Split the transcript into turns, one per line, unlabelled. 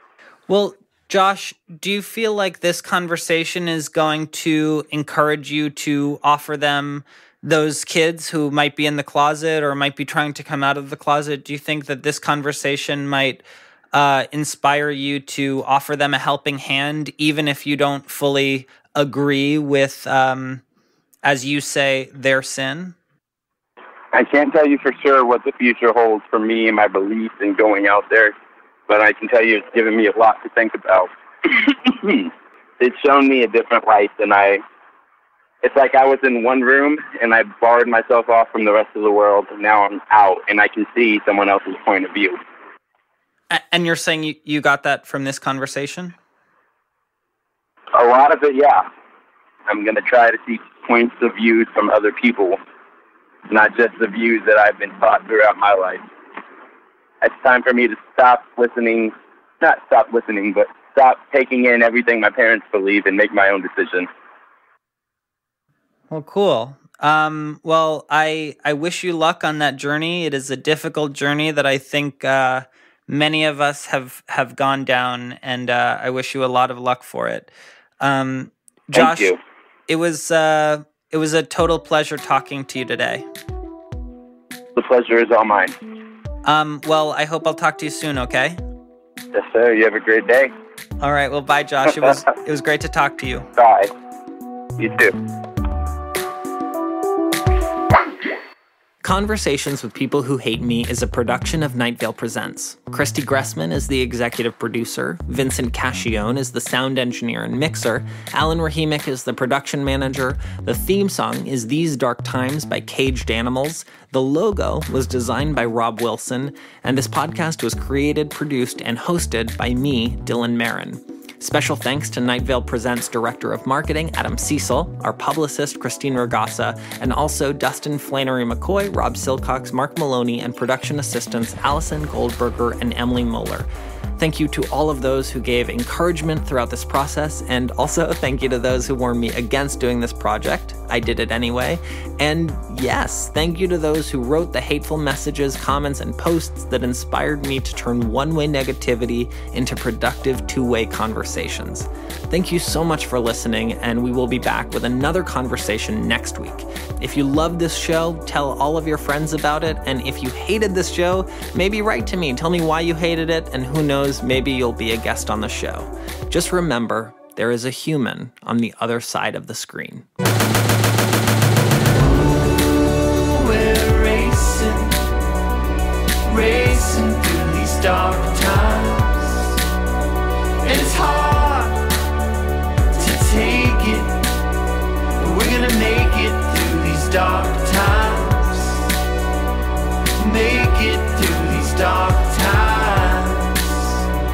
Well, Josh, do you feel like this conversation is going to encourage you to offer them those kids who might be in the closet or might be trying to come out of the closet? Do you think that this conversation might uh, inspire you to offer them a helping hand, even if you don't fully agree with, um, as you say, their sin?
I can't tell you for sure what the future holds for me and my beliefs in going out there, but I can tell you it's given me a lot to think about. it's shown me a different life than I. It's like I was in one room and I barred myself off from the rest of the world, and now I'm out and I can see someone else's point of view.
And you're saying you, you got that from this conversation?
A lot of it, yeah. I'm going to try to see points of view from other people, not just the views that I've been taught throughout my life. It's time for me to stop listening, not stop listening, but stop taking in everything my parents believe and make my own decision.
Well, cool. Um, well, I I wish you luck on that journey. It is a difficult journey that I think uh, many of us have have gone down, and uh, I wish you a lot of luck for it. Um, Josh,
Thank you.
it was uh, it was a total pleasure talking to you today.
The pleasure is all mine.
Um, well, I hope I'll talk to you soon. Okay.
Yes, sir. You have a great day.
All right. Well, bye, Josh. It was it was great to talk to you.
Bye. You too.
Conversations with People Who Hate Me is a production of Night Vale Presents. Christy Gressman is the executive producer, Vincent Cascione is the sound engineer and mixer, Alan Rahimic is the production manager, the theme song is These Dark Times by Caged Animals, the logo was designed by Rob Wilson, and this podcast was created, produced, and hosted by me, Dylan Marron. Special thanks to Night Vale Presents Director of Marketing Adam Cecil, our publicist Christine Ragasa, and also Dustin Flannery McCoy, Rob Silcox, Mark Maloney, and production assistants Allison Goldberger and Emily Moeller. Thank you to all of those who gave encouragement throughout this process, and also thank you to those who warned me against doing this project. I did it anyway. And yes, thank you to those who wrote the hateful messages, comments, and posts that inspired me to turn one way negativity into productive two way conversations. Thank you so much for listening, and we will be back with another conversation next week. If you love this show, tell all of your friends about it. And if you hated this show, maybe write to me. Tell me why you hated it, and who knows, maybe you'll be a guest on the show. Just remember, there is a human on the other side of the screen.
We're racing, racing through these dark times. And it's hard to take it, but we're gonna make it through these dark times. Make it through these dark times.